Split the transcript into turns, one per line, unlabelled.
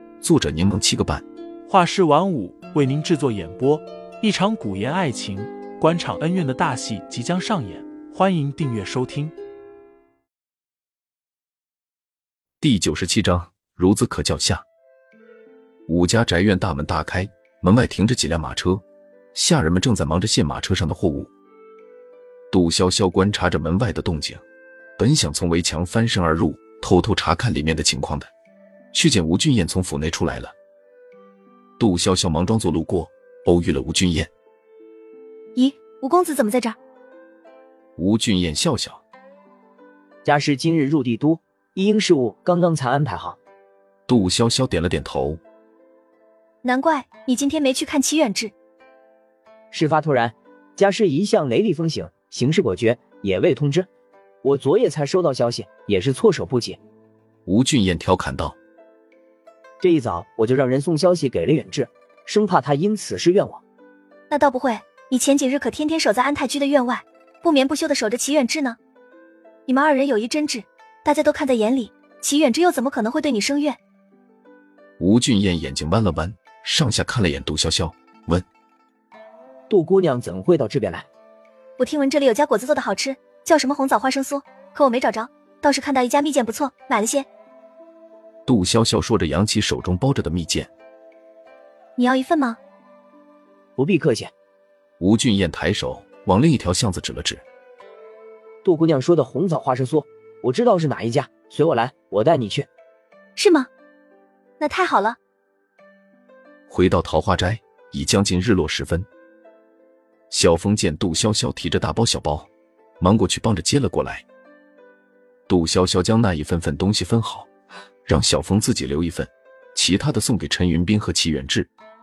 作者柠檬七个半，
画师晚舞为您制作演播。一场古言爱情、官场恩怨的大戏即将上演，欢迎订阅收听。
第九十七章，孺子可教下。武家宅院大门大开，门外停着几辆马车，下人们正在忙着卸马车上的货物。杜潇潇观察着门外的动静。本想从围墙翻身而入，偷偷查看里面的情况的，却见吴俊彦从府内出来了。杜潇潇忙装作路过，偶遇了吴俊彦。
咦，吴公子怎么在这儿？
吴俊彦笑笑，
家师今日入帝都，一应事务刚刚才安排好。
杜潇潇点了点头。
难怪你今天没去看《七院志》。
事发突然，家师一向雷厉风行，行事果决，也未通知。我昨夜才收到消息，也是措手不及。
吴俊彦调侃道：“
这一早我就让人送消息给了远志，生怕他因此事怨我。
那倒不会，你前几日可天天守在安泰居的院外，不眠不休的守着齐远志呢。你们二人有一争执，大家都看在眼里，齐远志又怎么可能会对你生怨？”
吴俊彦眼睛弯了弯，上下看了眼杜潇潇，问：“
杜姑娘怎会到这边来？”
我听闻这里有家果子做的好吃。叫什么红枣花生酥，可我没找着，倒是看到一家蜜饯不错，买了些。
杜潇潇说着，扬起手中包着的蜜饯。
你要一份吗？
不必客气。
吴俊彦抬手往另一条巷子指了指。
杜姑娘说的红枣花生酥，我知道是哪一家，随我来，我带你去。
是吗？那太好了。
回到桃花斋，已将近日落时分。小峰见杜潇潇提着大包小包。忙过去帮着接了过来。杜潇潇将那一份份东西分好，让小峰自己留一份，其他的送给陈云斌和齐远志。